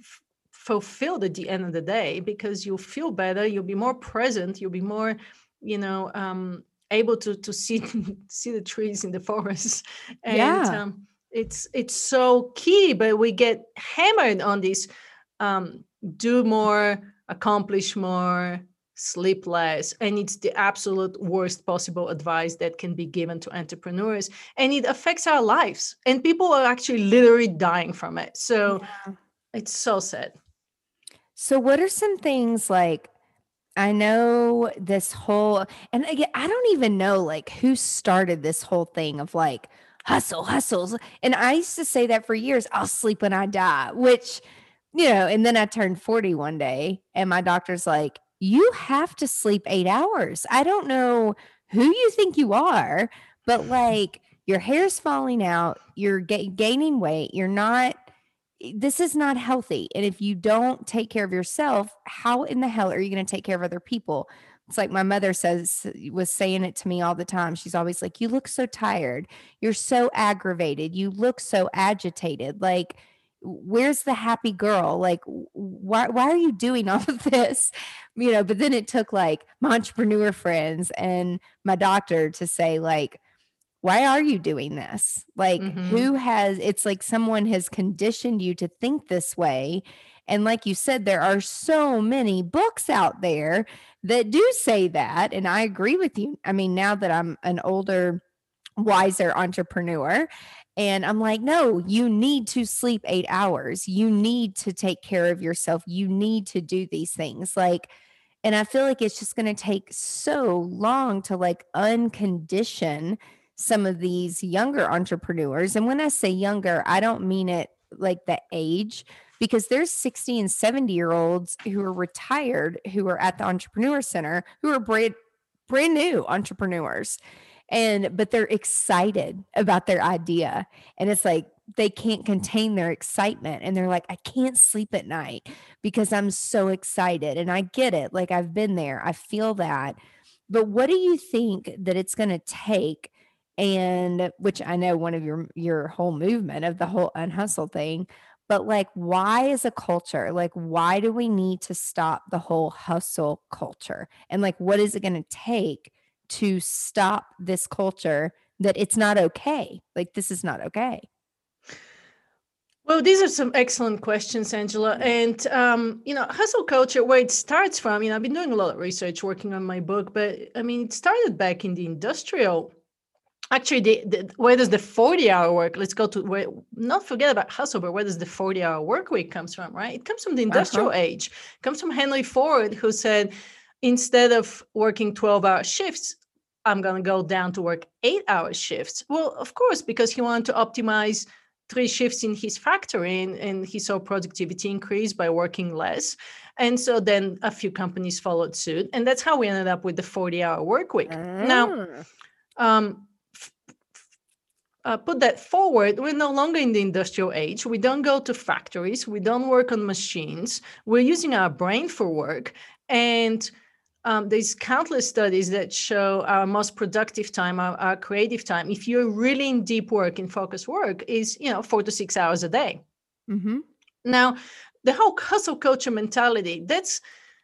fulfilled at the end of the day because you'll feel better, you'll be more present, you'll be more, you know, um, able to to see see the trees in the forest and yeah. um, it's it's so key but we get hammered on this um, do more accomplish more sleep less and it's the absolute worst possible advice that can be given to entrepreneurs and it affects our lives and people are actually literally dying from it so yeah. it's so sad so what are some things like I know this whole, and again, I don't even know like who started this whole thing of like hustle, hustles. And I used to say that for years I'll sleep when I die, which, you know, and then I turned 40 one day and my doctor's like, you have to sleep eight hours. I don't know who you think you are, but like your hair's falling out, you're ga- gaining weight, you're not eh, this is not healthy. And if you don't take care of yourself, how in the hell are you going to take care of other people? It's like my mother says, was saying it to me all the time. She's always like, You look so tired. You're so aggravated. You look so agitated. Like, where's the happy girl? Like, why, why are you doing all of this? You know, but then it took like my entrepreneur friends and my doctor to say, like, why are you doing this? Like, mm-hmm. who has, it's like someone has conditioned you to think this way. And like you said, there are so many books out there that do say that. And I agree with you. I mean, now that I'm an older, wiser entrepreneur, and I'm like, no, you need to sleep eight hours. You need to take care of yourself. You need to do these things. Like, and I feel like it's just going to take so long to like uncondition some of these younger entrepreneurs. And when I say younger, I don't mean it like the age, because there's 60 and 70 year olds who are retired who are at the entrepreneur center who are brand brand new entrepreneurs and but they're excited about their idea and it's like they can't contain their excitement and they're like I can't sleep at night because I'm so excited and I get it like I've been there I feel that but what do you think that it's going to take and which I know one of your your whole movement of the whole unhustle thing but like why is a culture like why do we need to stop the whole hustle culture? And like what is it going to take to stop this culture that it's not okay? Like this is not okay. Well, these are some excellent questions, Angela. And, um, you know, hustle culture, where it starts from, you know, I've been doing a lot of research working on my book, but I mean, it started back in the industrial actually the, the, where does the 40 hour work? Let's go to where not forget about hustle but where does the 40 hour work week comes from right? It comes from the industrial uh-huh. age. It comes from henry ford who said instead of working 12 hour shifts i'm going to go down to work eight hour shifts. Well of course because he wanted to optimize three shifts in his factory and, and he saw productivity increase by working less. And so then a few companies followed suit and that's how we ended up with the 40 hour work week. Now ah. um, uh, put that forward, we're no longer in the industrial age. We don't go to factories. We don't work on machines. We're using our brain for work. And um, there's countless studies that show our most productive time, our, our, creative time, if you're really in deep work, in focused work, is you know four to six hours a day. Mm-hmm. Now, the whole hustle culture mentality. That's